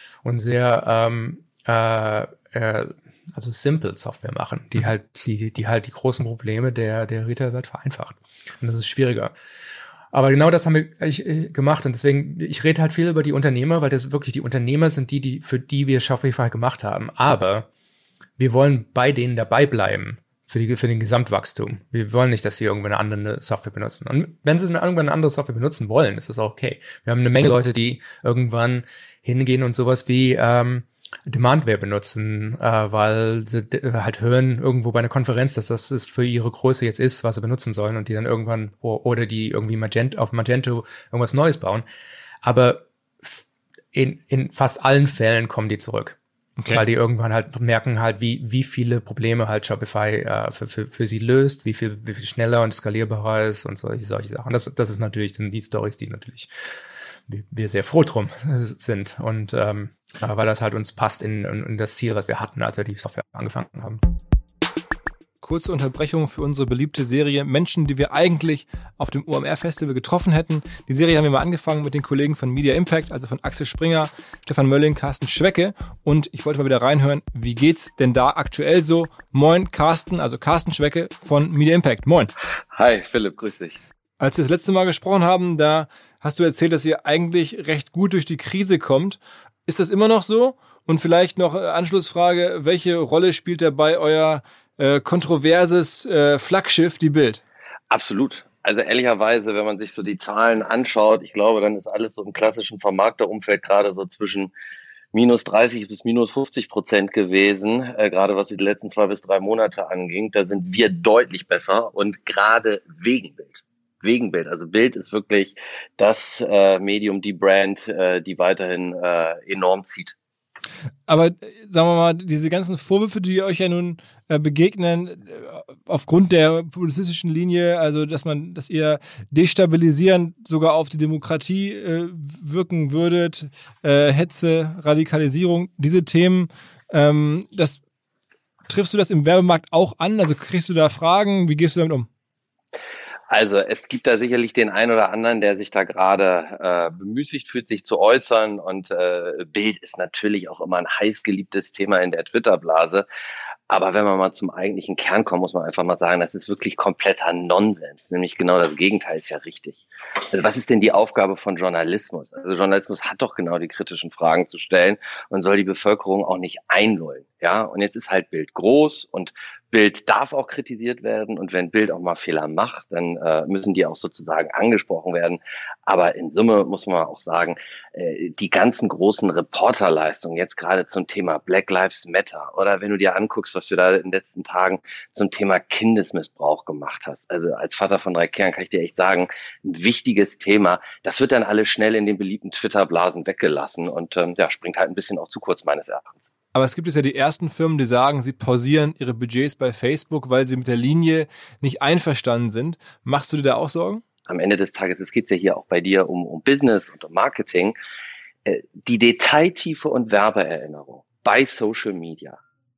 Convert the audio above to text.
und sehr ähm, äh, äh, also simple Software machen, die mhm. halt die die halt die großen Probleme der der Retail-Welt vereinfacht. Und das ist schwieriger. Aber genau das haben wir ich, ich, gemacht und deswegen ich rede halt viel über die Unternehmer, weil das wirklich die Unternehmer sind die, die für die wir Shopify gemacht haben. Aber wir wollen bei denen dabei bleiben für, die, für den Gesamtwachstum. Wir wollen nicht, dass sie irgendwann eine andere Software benutzen. Und wenn sie irgendwann eine andere Software benutzen wollen, ist das auch okay. Wir haben eine Menge Leute, die irgendwann hingehen und sowas wie ähm, Demandware benutzen, äh, weil sie halt hören irgendwo bei einer Konferenz, dass das ist für ihre Größe jetzt ist, was sie benutzen sollen und die dann irgendwann oder die irgendwie Magento, auf Magento irgendwas Neues bauen. Aber in, in fast allen Fällen kommen die zurück. Okay. Weil die irgendwann halt merken halt, wie, wie viele Probleme halt Shopify äh, für, für, für sie löst, wie viel, wie viel schneller und skalierbarer ist und solche, solche Sachen. Das, das ist natürlich dann die Stories, die natürlich wir sehr froh drum sind und ähm, weil das halt uns passt in, in, in das Ziel, was wir hatten, als wir die Software angefangen haben. Kurze Unterbrechung für unsere beliebte Serie Menschen, die wir eigentlich auf dem OMR-Festival getroffen hätten. Die Serie haben wir mal angefangen mit den Kollegen von Media Impact, also von Axel Springer, Stefan Mölling, Carsten Schwecke. Und ich wollte mal wieder reinhören, wie geht's denn da aktuell so? Moin, Carsten, also Carsten Schwecke von Media Impact. Moin. Hi, Philipp, grüß dich. Als wir das letzte Mal gesprochen haben, da hast du erzählt, dass ihr eigentlich recht gut durch die Krise kommt. Ist das immer noch so? Und vielleicht noch äh, Anschlussfrage, welche Rolle spielt dabei euer äh, kontroverses äh, Flaggschiff, die Bild? Absolut. Also ehrlicherweise, wenn man sich so die Zahlen anschaut, ich glaube, dann ist alles so im klassischen Vermarkterumfeld gerade so zwischen minus 30 bis minus 50 Prozent gewesen, äh, gerade was die letzten zwei bis drei Monate anging. Da sind wir deutlich besser und gerade wegen Bild wegen Bild. Also Bild ist wirklich das äh, Medium, die Brand, äh, die weiterhin äh, enorm zieht. Aber äh, sagen wir mal, diese ganzen Vorwürfe, die euch ja nun äh, begegnen, äh, aufgrund der publizistischen Linie, also dass man, dass ihr destabilisierend sogar auf die Demokratie äh, wirken würdet, äh, Hetze, Radikalisierung, diese Themen, ähm, das triffst du das im Werbemarkt auch an? Also kriegst du da Fragen? Wie gehst du damit um? Also es gibt da sicherlich den einen oder anderen, der sich da gerade äh, bemüßigt fühlt, sich zu äußern. Und äh, Bild ist natürlich auch immer ein heiß geliebtes Thema in der Twitter-Blase. Aber wenn man mal zum eigentlichen Kern kommt, muss man einfach mal sagen, das ist wirklich kompletter Nonsens. Nämlich genau das Gegenteil ist ja richtig. Also was ist denn die Aufgabe von Journalismus? Also Journalismus hat doch genau die kritischen Fragen zu stellen und soll die Bevölkerung auch nicht einlullen. Ja, und jetzt ist halt Bild groß und Bild darf auch kritisiert werden und wenn Bild auch mal Fehler macht, dann äh, müssen die auch sozusagen angesprochen werden. Aber in Summe muss man auch sagen, äh, die ganzen großen Reporterleistungen jetzt gerade zum Thema Black Lives Matter oder wenn du dir anguckst, was du da in den letzten Tagen zum Thema Kindesmissbrauch gemacht hast. Also als Vater von drei Kernen kann ich dir echt sagen, ein wichtiges Thema. Das wird dann alles schnell in den beliebten Twitter-Blasen weggelassen und ähm, ja, springt halt ein bisschen auch zu kurz meines Erachtens. Aber es gibt es ja die ersten Firmen, die sagen, sie pausieren ihre Budgets bei Facebook, weil sie mit der Linie nicht einverstanden sind. Machst du dir da auch Sorgen? Am Ende des Tages, es geht ja hier auch bei dir um, um Business und um Marketing. Äh, die Detailtiefe und Werbeerinnerung bei Social Media